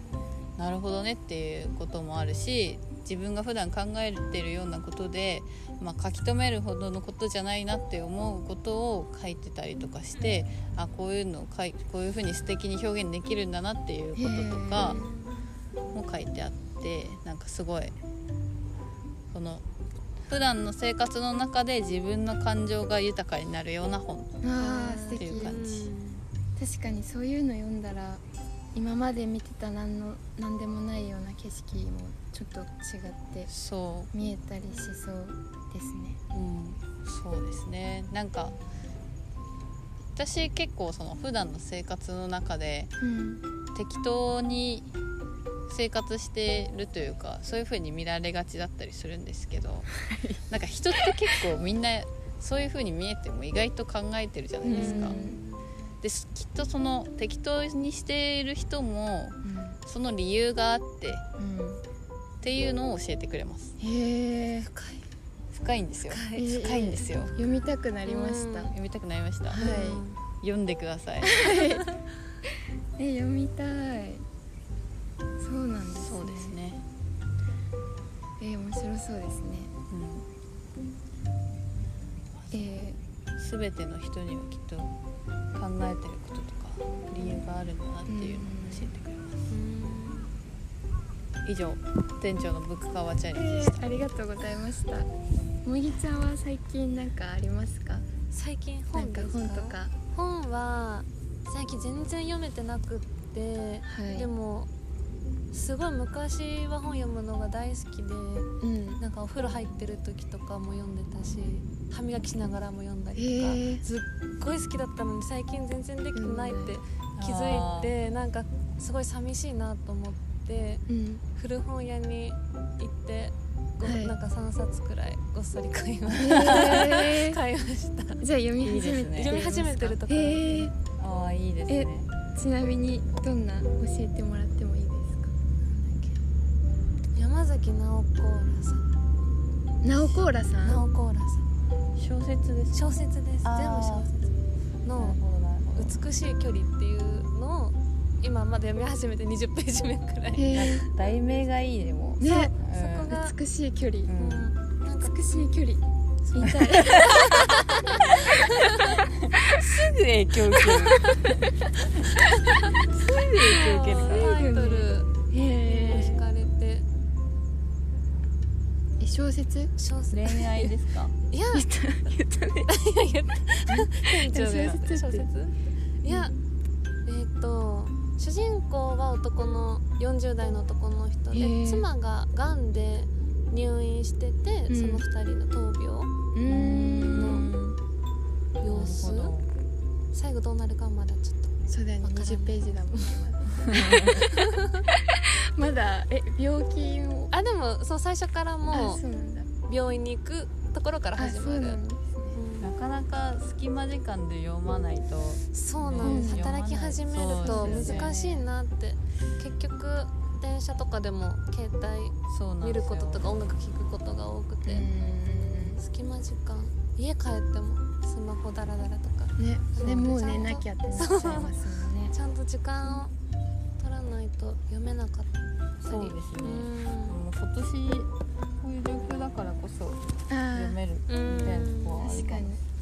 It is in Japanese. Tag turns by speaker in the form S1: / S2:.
S1: なるほどねっていうこともあるし自分が普段考えてるようなことで、まあ、書き留めるほどのことじゃないなって思うことを書いてたりとかしてあこういうのを書いこういうふうに素敵に表現できるんだなっていうこととかも書いてあってなんかすごいこの普段の生活の中で自分の感情が豊かになるような本
S2: ああー素
S1: って
S2: 敵
S1: いう感じ
S2: 確かにそういうの読んだら今まで見てた何の何でもないような景色もちょっと違って
S1: そう
S2: 見えたりしそうですね。
S1: うん、そうですねなんか私結構その普段の生活の中で
S2: うん、
S1: 適当に生活してるというかそういう風に見られがちだったりするんですけどなんか人って結構みんなそういう風に見えても意外と考えてるじゃないですか。
S2: うん
S1: ですきっとその適当にしている人もその理由があってっ
S2: うんうん、
S1: ていうのを教えてくれます。
S2: へえ
S3: 深い
S1: 深いんですよ。
S3: 深い
S2: え
S1: 深いんですよ。
S2: 読みたくなりました。
S1: 読みたくなりました。
S2: はい
S1: 読んでください。
S2: え読みたい。そうなんです、ね。
S1: そうです。ね。
S2: え面白そうですね。え
S1: すべての人にはきっと考えてることとか理由があがあるんだなっていうのを教えてくれます、
S3: うん
S1: 以上店長のブックカバーチャレンジ
S2: え
S1: でした、
S2: ーありがとうございましたもぎちゃんは最近なんかありますか
S3: 最近
S2: なん
S3: 本
S2: か
S3: です
S2: 本とか
S3: 本は最近全然読めてなくって、
S2: はい
S3: でもすごい昔は本読むのが大好きで
S2: うん
S3: なんかお風呂入ってる時とかも読んでたし歯磨きしながらも読んだ
S2: え
S3: りとか、
S2: ー、
S3: すっごい好きだったのに最近全然できてないって気づ
S1: あ
S3: い
S1: ー
S3: てなんかすごい寂しいなと思って
S2: うん
S3: 古本屋に行って、ご
S2: はい
S3: なんか3冊くらいごっそり買いま
S2: えー
S3: 買いました
S2: じゃあ読み始
S1: い
S2: め
S1: いですね
S2: て
S3: 読み始めてると
S2: こ
S3: こ
S2: ろ
S3: ろ、
S2: えー、
S1: ああいいです
S2: え
S1: ね
S2: ちなみにどんな教えてもらってもいいですか
S3: 山崎直子らさん
S2: ナオコーラさん
S3: 直子らさん
S1: 小説です
S3: 小説です
S1: あー
S3: 全部小説
S1: なる
S3: の
S1: ほどなるほど
S3: 「美しい距離」っていうのを今まで読み始めて20ページ目くらい、
S2: え
S1: 題名がいいでも
S2: ー、ね
S1: うん
S3: そこが
S2: 美しい距離、
S1: うん
S3: うんなんか
S2: 美しい距離
S3: そう
S2: 言いたい
S1: すぐ影響受けるすぐ影響受けるから
S3: タイトル
S2: え
S3: 惹
S2: ー
S3: かれて
S2: え小説
S3: 小説
S1: 恋愛ですか
S3: いや
S2: 言った言ったね
S3: いや言った
S2: 小説って
S3: 小説いやえっ、と主人公は男の40代の男の人
S2: へ
S3: で
S2: ー
S3: 妻ががんで入院してて、
S2: うん
S3: その2人の闘病
S2: う
S1: うー
S2: ん
S1: んな
S3: 様
S1: る
S3: 子
S1: ほど
S3: 最後どうなるかはまだちょっと
S2: そうだよね
S3: わからない
S2: 20ページだもんねまだまだえ病気を
S3: あでもそう最初から
S2: あ
S3: も
S2: そうなんだ
S3: う病院に行くところから
S2: あ
S3: 始
S2: そ
S3: ま
S2: うな
S3: る
S2: んですね
S3: うん
S1: なかなか隙間時間で読まないと
S3: そうなんです、
S1: うん
S3: 働き始めると
S2: そうですよね
S3: 難しいなって、結局電車とかでも携帯
S1: そうなんで
S3: 見る
S1: すよ
S3: こととか音楽聴くことが多くて、
S2: う
S3: 隙間時間家帰ってもスマホダラダラとか
S2: んね
S3: そう
S2: でもう寝なきゃってなっちゃいますもんね
S3: ちゃんと時間を取らないと読めなかったり
S1: そうですね
S3: うん
S1: もう今年こういう状況だからこそ
S2: あ
S1: 読めるみ
S3: うん
S1: たいなとこ
S2: あ
S1: はある
S2: 確かに